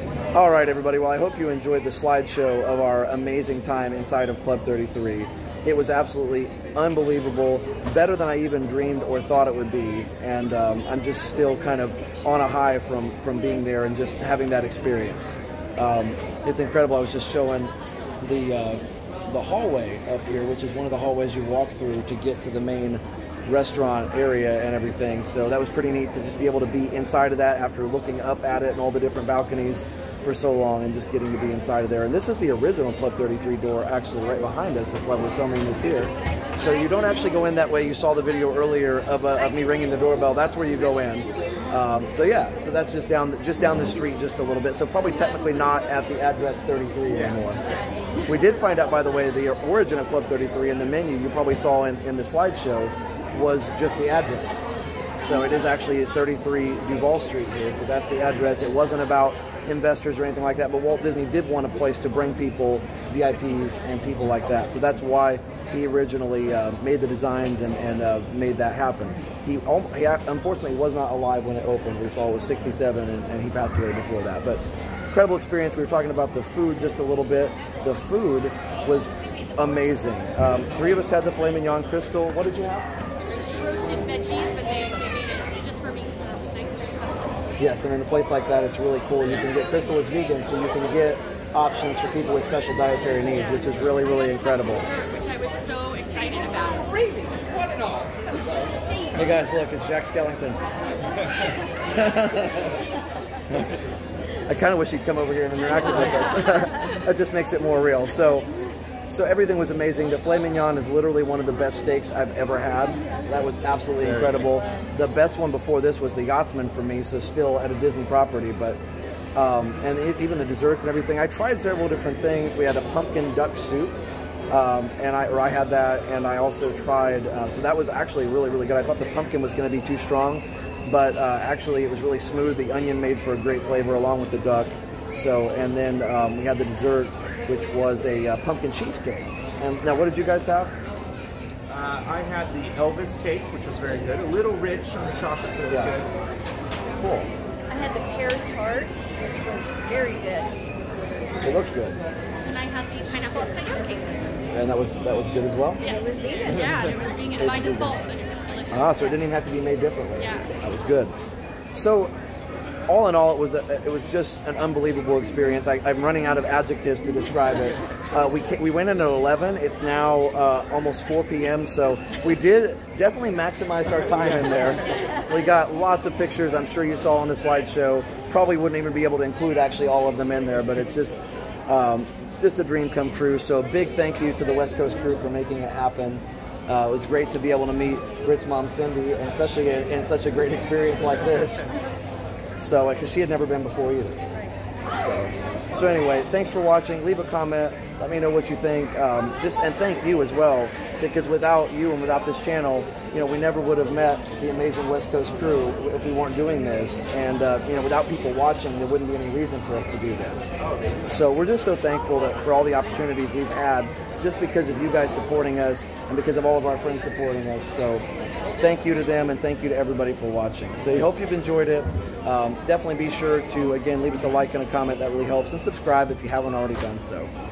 All right, everybody. Well, I hope you enjoyed the slideshow of our amazing time inside of Club 33. it was absolutely unbelievable, better than I even dreamed or thought it would be. And um, I'm just still kind of on a high from, from being there and just having that experience. Um, it's incredible. I was just showing the, uh, the hallway up here, which is one of the hallways you walk through to get to the main restaurant area and everything. So that was pretty neat to just be able to be inside of that after looking up at it and all the different balconies for so long and just getting to be inside of there. And this is the original Club 33 door actually right behind us. That's why we're filming this here. So you don't actually go in that way. You saw the video earlier of, uh, of me ringing the doorbell. That's where you go in. Um, so yeah, so that's just down the, just down the street just a little bit. So probably technically not at the address 33 anymore. We did find out, by the way, the origin of Club 33 in the menu you probably saw in, in the slideshow was just the address. So it is actually 33 Royal Street here. So that's the address. It wasn't about investors or anything like that, but Walt Disney did want a place to bring people, VIPs, and people like that. So that's why he originally uh, made the designs and, and uh, made that happen. He, he, unfortunately was not alive when it opened. We saw it was 67 and, and he passed away before that. But incredible experience. We were talking about the food just a little bit. The food was amazing. Um, three of us had the filet mignon. Crystal, what did you have? roasted veggies, but they, Yes, and in a place like that, it's really cool. You can get Crystal is vegan, so you can get options for people with special dietary needs, which is really, really incredible. Which I was so excited about. Hey guys, look, it's Jack Skellington. I kind of wish you'd come over here and interact with us. that just makes it more real. So, so everything was amazing. The filet mignon is literally one of the best steaks I've ever had. That was absolutely incredible. The best one before this was the Yachtsman for me, so still at a Disney property, but um, and it, even the desserts and everything. I tried several different things. We had a pumpkin duck soup, um, and I or I had that, and I also tried. Uh, so that was actually really really good. I thought the pumpkin was going to be too strong, but uh, actually it was really smooth. The onion made for a great flavor along with the duck. So and then um, we had the dessert, which was a uh, pumpkin cheesecake. And now, what did you guys have? Uh, I had the Elvis cake, which was very good. A little rich on the chocolate, but it was Yeah. good. Cool. I had the pear tart, which was very good. It looked good, And I had the pineapple upside down cake. and that was that was good as well. Yeah. It was vegan. Yeah, it was vegan by It's default, and it was delicious. Ah, so it didn't even have to be made differently. Yeah. that was good. So, all in all, it was a, it was just an unbelievable experience. I, I'm running out of adjectives to describe it. Uh, we we went in at 11. It's now uh, almost 4 p.m. So we did definitely maximized our time in there. We got lots of pictures. I'm sure you saw on the slideshow. Probably wouldn't even be able to include actually all of them in there, but it's just. Um, just a dream come true. So big thank you to the West Coast crew for making it happen. Uh, it was great to be able to meet Britt's mom, Cindy, and especially in, in such a great experience like this. So, because she had never been before either. So, so anyway, thanks for watching. Leave a comment. Let me know what you think. Um, just and thank you as well, because without you and without this channel, you know, we never would have met the amazing West Coast crew if we weren't doing this. And uh, you know, without people watching, there wouldn't be any reason for us to do this. So we're just so thankful that for all the opportunities we've had, just because of you guys supporting us and because of all of our friends supporting us. So thank you to them and thank you to everybody for watching. So I hope you've enjoyed it. Um, definitely be sure to again leave us a like and a comment. That really helps, and subscribe if you haven't already done so.